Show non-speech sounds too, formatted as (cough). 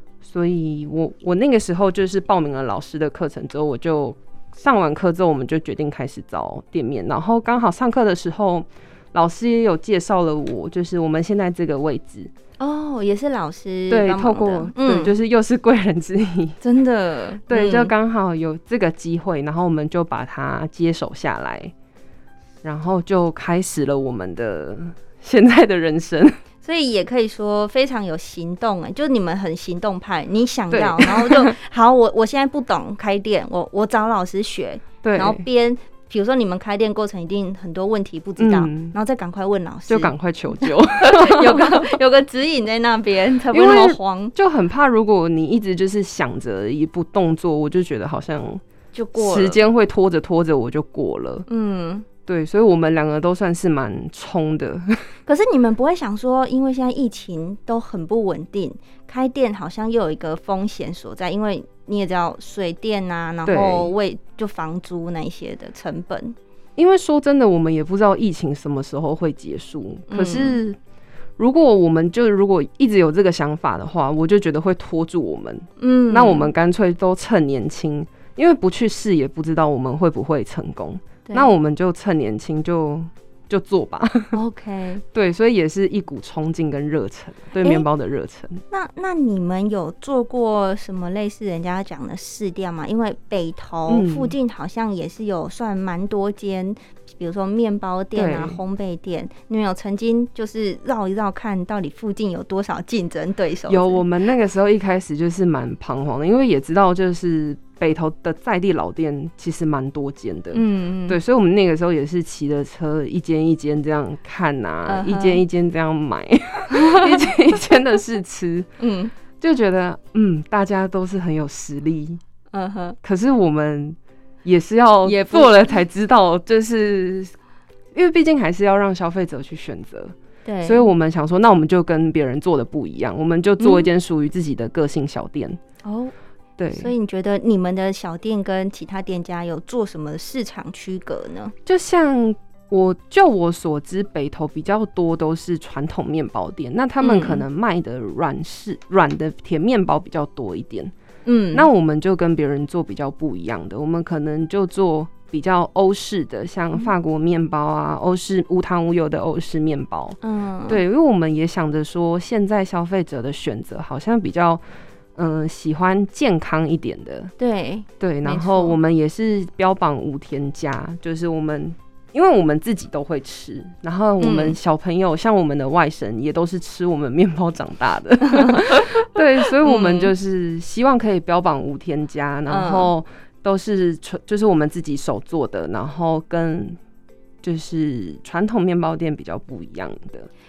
所以我我那个时候就是报名了老师的课程之后，我就上完课之后，我们就决定开始找店面。然后刚好上课的时候，老师也有介绍了我，就是我们现在这个位置，哦，也是老师帮对，忙透的过对，嗯，就是又是贵人之一，真的，对，就嗯刚好有这个机会，然后我们就把它接手下来，然后就开始了我们的现在的人生。所以也可以说非常有行动哎，就你们很行动派，你想对要，然后就 (laughs) 好，我我现在不懂开店，我我找老师学，对，然后边比如说你们开店过程一定很多问题不知道，嗯然后再赶快问老师，就赶快求 (laughs) 救，有个有个指引在那边，才不会因为那么慌就很怕如果你一直就是想着一不动作，我就觉得好像就过了时，间会拖着拖着我就过了。嗯。对，所以我们两个都算是蛮冲的。可是你们不会想说，因为现在疫情都很不稳定，开店好像又有一个风险所在，因为你也知道水电啊，然对后为就房租那一些的成本，因为说真的，我们也不知道疫情什么时候会结束。嗯可是，如果我们就如果一直有这个想法的话，我就觉得会拖住我们。嗯，那我们干脆都趁年轻，因为不去试也不知道我们会不会成功。对那我们就趁年轻就就做吧。 (laughs) OK，对，所以也是一股冲劲跟热忱，对诶面包的热忱。那那你们有做过什么类似人家讲的试店吗？因为北投嗯附近好像也是有算蛮多间，比如说面包店啊对、烘焙店，你们有曾经就是绕一绕看到底附近有多少竞争对手？有我，们那个时候一开始就是蛮彷徨的，因为也知道就是北投的在地老店其实蛮多间的。嗯，嗯对，所以我们那个时候也是骑着车一间一间这样看啊嗯哼一间一间这 (laughs) 样买，一间一间的试吃，嗯就觉得嗯，大家都是很有实力，嗯哼，可是我们也是要也不做了才知道，就是因为毕竟还是要让消费者去选择，对，所以我们想说，那我们就跟别人做的不一样，我们就嗯做一间属于自己的个性小店。哦，对，所以你觉得你们的小店跟其他店家有做什么市场区隔呢？就像我就我所知，北投比较多都是传统面包店，那他们嗯可能卖的软式软的甜面包比较多一点。嗯，那我们就跟别人做比较不一样的，我们可能就做比较欧式的，嗯像法国面包啊，欧式无糖无油的欧式面包。嗯，对，因为我们也想着说，现在消费者的选择好像比较。嗯，喜欢健康一点的，对，对，没然后错我们也是标榜无添加，就是我们因为我们自己都会吃，然后我嗯们小朋友、像我们的外甥也都是吃我们面包长 (laughs) 大的，对，所以我嗯们就是希望可以标榜无添加，然后都是纯就是我们自己手做的，然后跟就是传统面包店比较不一样的。